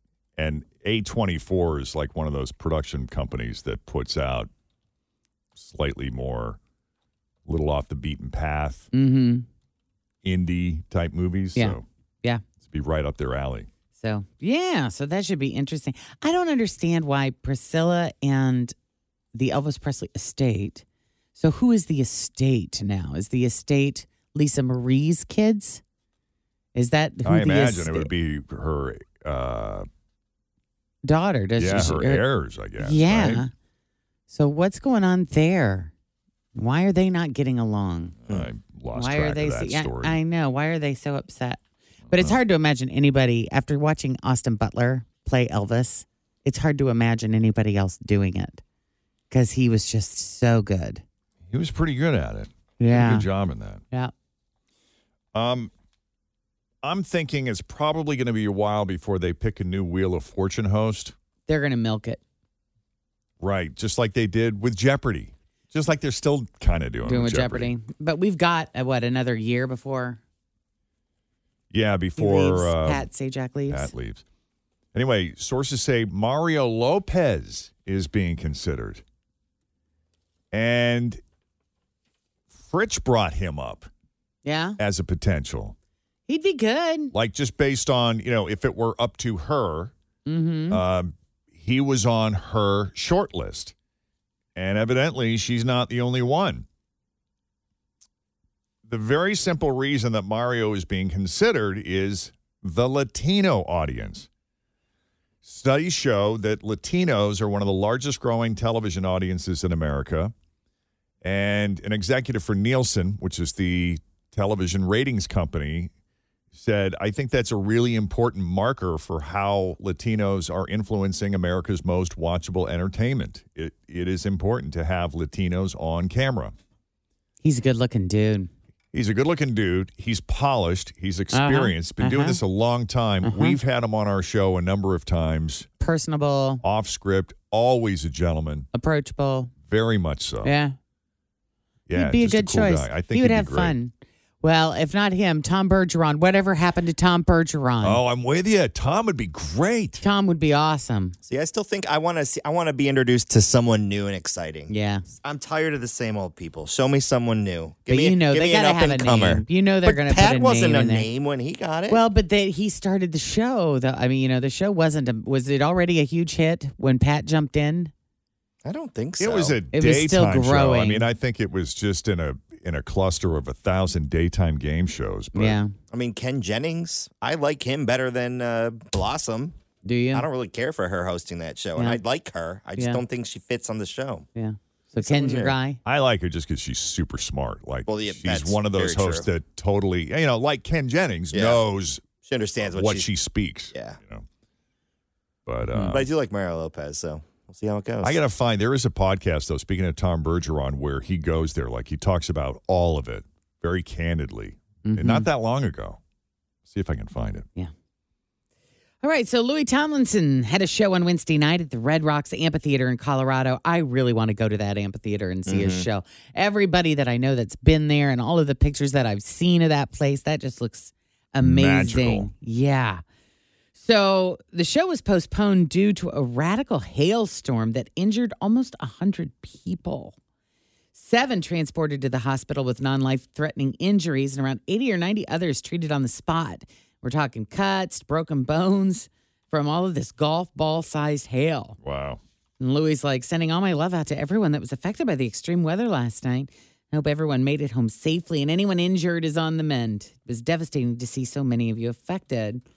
And A24 is like one of those production companies that puts out slightly more, a little off the beaten path, Mm-hmm. indie type movies. Yeah. So Yeah. it's be right up their alley. So yeah, so that should be interesting. I don't understand why Priscilla and the Elvis Presley estate. So who is the estate now? Is the estate Lisa Marie's kids? Is that who I the imagine it estate- would be her, uh, daughter? Does yeah, she- her heirs, I guess. Yeah. right? So what's going on there? Why are they not getting along? I lost Hmm. Why track are they of so, that yeah, story. Uh-huh. I know. Why are they so upset? But it's hard to imagine anybody after watching Austin Butler play Elvis. It's hard to imagine anybody else doing it because he was just so good. He was pretty good at it. He did Yeah. a good job in that. Yeah. Um, I'm thinking it's probably going to be a while before they pick a new Wheel of Fortune host. They're going to milk it. Right, just like they did with Jeopardy. Just like they're still kind of doing, Doing with Jeopardy. But we've got, uh, what, another year before Yeah, he before leaves, uh, Pat Sajak leaves? Pat leaves. Anyway, sources say Mario Lopez is being considered. And Fritch brought him up Yeah. as a potential. He'd be good. Like just based on, you know, if it were up to her, Mm-hmm. Um, he was on her short list. And evidently, she's not the only one. The very simple reason that Mario is being considered is the Latino audience. Studies show that Latinos are one of the largest growing television audiences in America. And an executive for Nielsen, which is the television ratings company, said, I think that's a really important marker for how Latinos are influencing America's most watchable entertainment. It, it is important to have Latinos on camera. He's a good looking dude. He's a good looking dude. He's polished. He's experienced. Been doing Uh-huh. this a long time. We've had him on our show a number of times, Personable, off script, always a gentleman, approachable. Very much so. Yeah. Oh. Yeah. He'd be a just good cool choice. guy. I think he would he'd be have great. fun. Well, if not him, Tom Bergeron. Whatever happened to Tom Bergeron? Oh, I'm with you. Tom would be great. Tom would be awesome. See, I still think I want to see. I want to be introduced to someone new and exciting. Yeah. I'm tired of the same old people. Show me someone new. But you know they gotta have a name. You know they're But gonna put Pat a wasn't name a in there. name when he got it. Well, but they, he started the show. Though I mean, you know, the show wasn't. A, was it already a huge hit when Pat jumped in? I don't think It was a It daytime was still show. growing. I mean, I think it was just in a in a cluster of a thousand daytime game shows. But yeah. I mean, Ken Jennings. I like him better than uh, Blossom. Do you? I don't really care for her hosting that show, and Yeah. I like her. I just Yeah. don't think she fits on the show. Yeah. So Ken's your new. guy. I like her just because she's super smart. Like Well, yeah, she's that's one of those very hosts true. that totally, you know, like Ken Jennings Yeah. knows She understands what, what, she she's- speaks. Yeah. Mm-hmm. you know. But uh, But I do like Mario Lopez, so we'll see how it goes. I gotta find there is a podcast though. Speaking of Tom Bergeron, where he goes there, like he talks about all of it very candidly, Mm-hmm. and not that long ago. See if I can find it. Yeah. All right, so Louis Tomlinson had a show on Wednesday night at the Red Rocks Amphitheater in Colorado. I really want to go to that amphitheater and see his Mhm. show. Everybody that I know that's been there and all of the pictures that I've seen of that place, that just looks amazing. Magical. Yeah. So the show was postponed due to a radical hailstorm that injured almost 100 people. Seven transported to the hospital with non life threatening injuries, and around 80 or 90 others treated on the spot. We're talking cuts, broken bones from all of this golf ball sized hail. Wow. And Louis like sending all my love out to everyone that was affected by the extreme weather last night. I hope everyone made it home safely and anyone injured is on the mend. It was devastating to see so many of you affected.